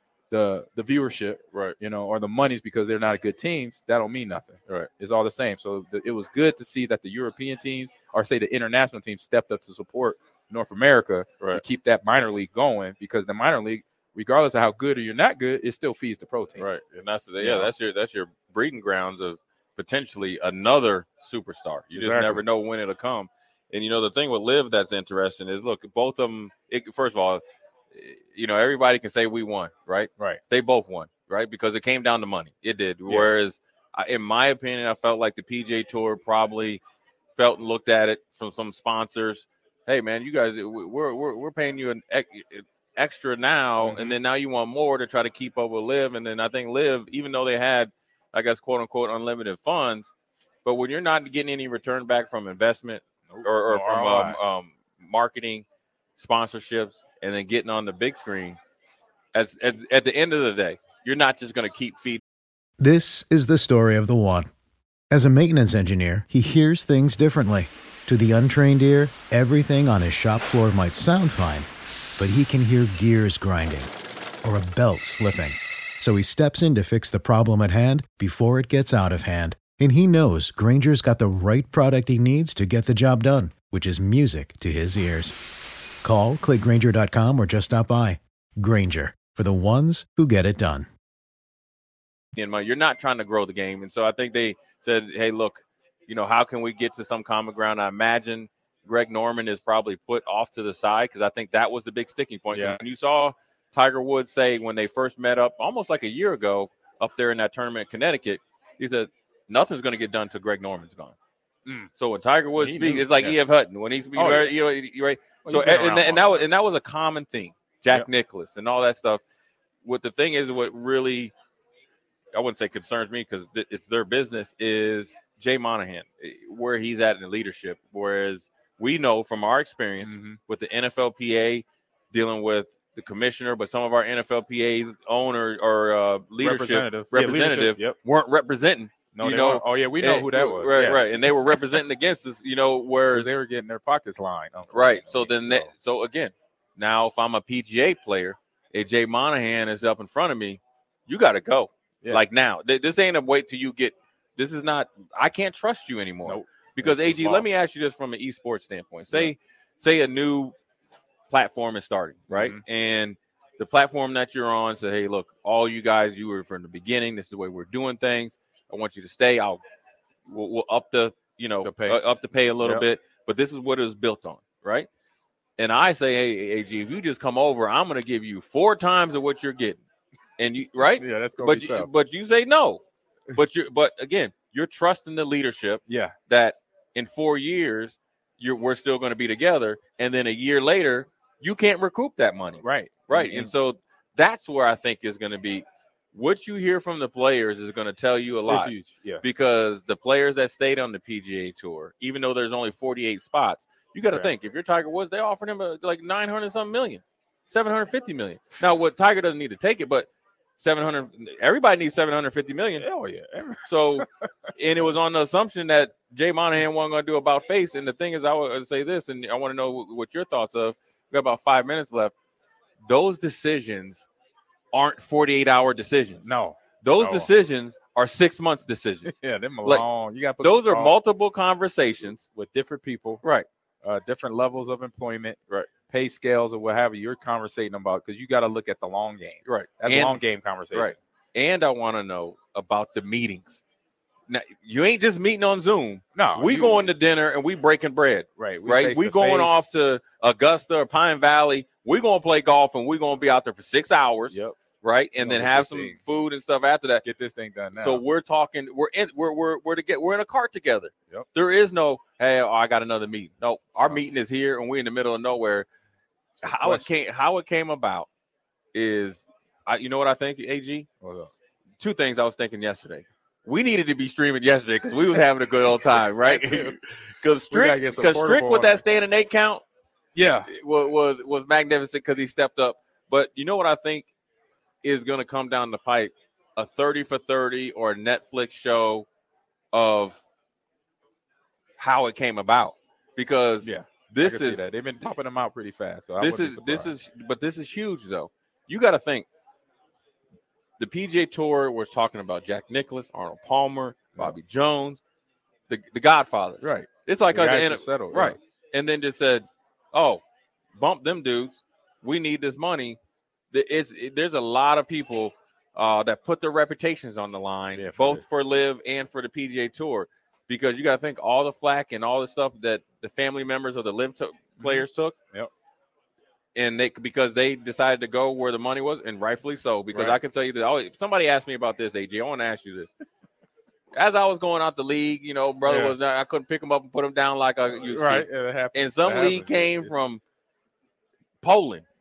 the the viewership, Right. you know, or the monies because they're not good teams. That don't mean nothing, Right. It's all the same. So th- it was good to see that the European teams or say the international teams stepped up to support North America to Right. keep that minor league going because the minor league, regardless of how good or you're not good, it still feeds the pro teams. Right. And that's the, You yeah, know? that's your that's your breeding grounds of potentially another superstar. You just Exactly. never know when it'll come. And you know the thing with Live that's interesting is look, both of them. It, first of all, eh, you know everybody can say we won, right? Right. They both won, right? Because it came down to money. It did. Yeah. Whereas, I, in my opinion, I felt like the PJ Tour probably felt and looked at it from some sponsors. Hey, man, you guys, we're we're, we're paying you an ex- extra now, Mhm. and then now you want more to try to keep up with Live. And then I think Live, even though they had, I guess, quote unquote, unlimited funds, but when you're not getting any return back from investment or, or No from ROI. um, um, marketing, sponsorships, and then getting on the big screen, as, at, at the end of the day, you're not just going to keep feeding. This is the story of the one. As a maintenance engineer, he hears things differently. To the untrained ear, everything on his shop floor might sound fine, but he can hear gears grinding or a belt slipping. So he steps in to fix the problem at hand before it gets out of hand. And he knows Granger's got the right product he needs to get the job done, which is music to his ears. Call, click Granger.com, or just stop by. Granger, for the ones who get it done. in money. You're not trying to grow the game. And so I think they said, hey, look, you know, how can we get to some common ground? I imagine Greg Norman is probably put off to the side because I think that was the big sticking point. Yeah. And you saw Tiger Woods say when they first met up almost like a year ago up there in that tournament in Connecticut, he said, nothing's going to get done till Greg Norman's gone. Mm. So when Tiger Woods He speaks, knew, it's like yeah. E.F. Hutton. When he's, Oh, yeah. you know, you right? Well, so you've been and, around and that long was enough. and that was a common thing. Jack Yeah. Nicholas and all that stuff. What the thing is, what really I wouldn't say concerns me because th- it's their business is Jay Monahan, eh, where he's at in leadership. Whereas we know from our experience Mhm. with the NFLPA dealing with the commissioner, but some of our NFLPA owner or uh, leadership representative, representative Yep. weren't representing. No, You you know- know. Oh yeah, we know eh, who that was. Right, Yeah. right. And they were representing against us, you know, whereas 'Cause they were getting their pockets lined. Right. So unfortunately. then that so again, now if I'm a PGA player, if Jay Monahan is up in front of me, you gotta go. Yeah. Like now. Th- This ain't a wait till you get this is not I can't trust you anymore. Nope. Because This is AG, lost. let me ask you this from an esports standpoint. Say say a new platform is starting, right? Mhm. And the platform that you're on say, hey, look, all you guys, you were from the beginning. This is the way we're doing things. I want you to stay. I'll we'll, we'll up the you know The pay. uh, up the pay a little Yep. bit, but this is what it was built on, right? And I say, hey, AG, if you just come over, I'm going to give you four times of what you're getting, and you right, yeah, that's gonna but be you, tough. but you say no, but you but again, you're trusting the leadership Yeah, that in four years you're we're still going to be together, and then a year later you can't recoup that money, right, Mm-hmm. right? And so that's where I think is going to be what you hear from the players is going to tell you a It's lot huge. Yeah. because the players that stayed on the PGA Tour, even though there's only 48 spots, you got to Right. think if you're Tiger Woods, they offered him a, like 900 something million, 750 million. Now, what Tiger doesn't need to take it, but 700, everybody needs 750 million. Hell yeah. Every- So, and it was on the assumption that Jay Monahan wasn't going to do about face. And the thing is, I would say this, and I want to know wh- what your thoughts of. We got about five minutes left. Those decisions aren't 48 hour decisions. No. Those No. decisions are six months decisions. Yeah, them Like, long. You got to put Those some are thought multiple conversations. with different people, Right. uh, different levels of employment, Right. Pay scales or what have you. You're conversating about because you got to look at the long game. Right. That's and, a long game conversation. Right. And I want to know about the meetings. Now, you ain't just meeting on Zoom. No, we you- going to dinner and we breaking bread. right. right? face We to going face. off to Augusta or Pine Valley. We're gonna play golf and we're gonna be out there for six hours, Yep. right? And Gonna then get have this some thing. food and stuff after that. Get this thing done now. So we're talking. We're in. We're we're we're to get. We're in a cart together. Yep. There is no. Hey, oh, I got another meeting. No, our No. meeting is here, and we're in the middle of nowhere. It's a How it question. came. How it came about is, I. You know what I think, Ag. What's up? Two things I was thinking yesterday. We needed to be streaming yesterday because we was having a good old time, right? Because We gotta strict, get some because strict portable with on that it. standing eight count, Yeah. was was, was magnificent because he stepped up. But you know what I think is going to come down the pipe: a thirty for thirty or a Netflix show of how it came about. Because Yeah. I this can see is that. They've been popping them out pretty fast. So I this wouldn't is be this surprised. is but this is huge though. You got to think. The PJ Tour was talking about Jack Nicholas, Arnold Palmer, Bobby Jones, the the Godfathers. right. It's like The at the guys end are of- settled, yeah. right? And then just said, "Oh, bump them dudes. We need this money." The- It's it- there's a lot of people uh, that put their reputations on the line, Yeah, for both this. for Live and for the PGA Tour, because you got to think all the flack and all the stuff that the family members of the Live to- players took. Mm-hmm. Yep. And they because they decided to go where the money was, and rightfully so. Because Right. I can tell you that oh, if somebody asked me about this, AJ. I want to ask you this. As I was going out the league, you know, brother Yeah. Uh, was not. I couldn't pick him up and put him down like I used Right. to. It happens. And some It league happens. came It's- from Poland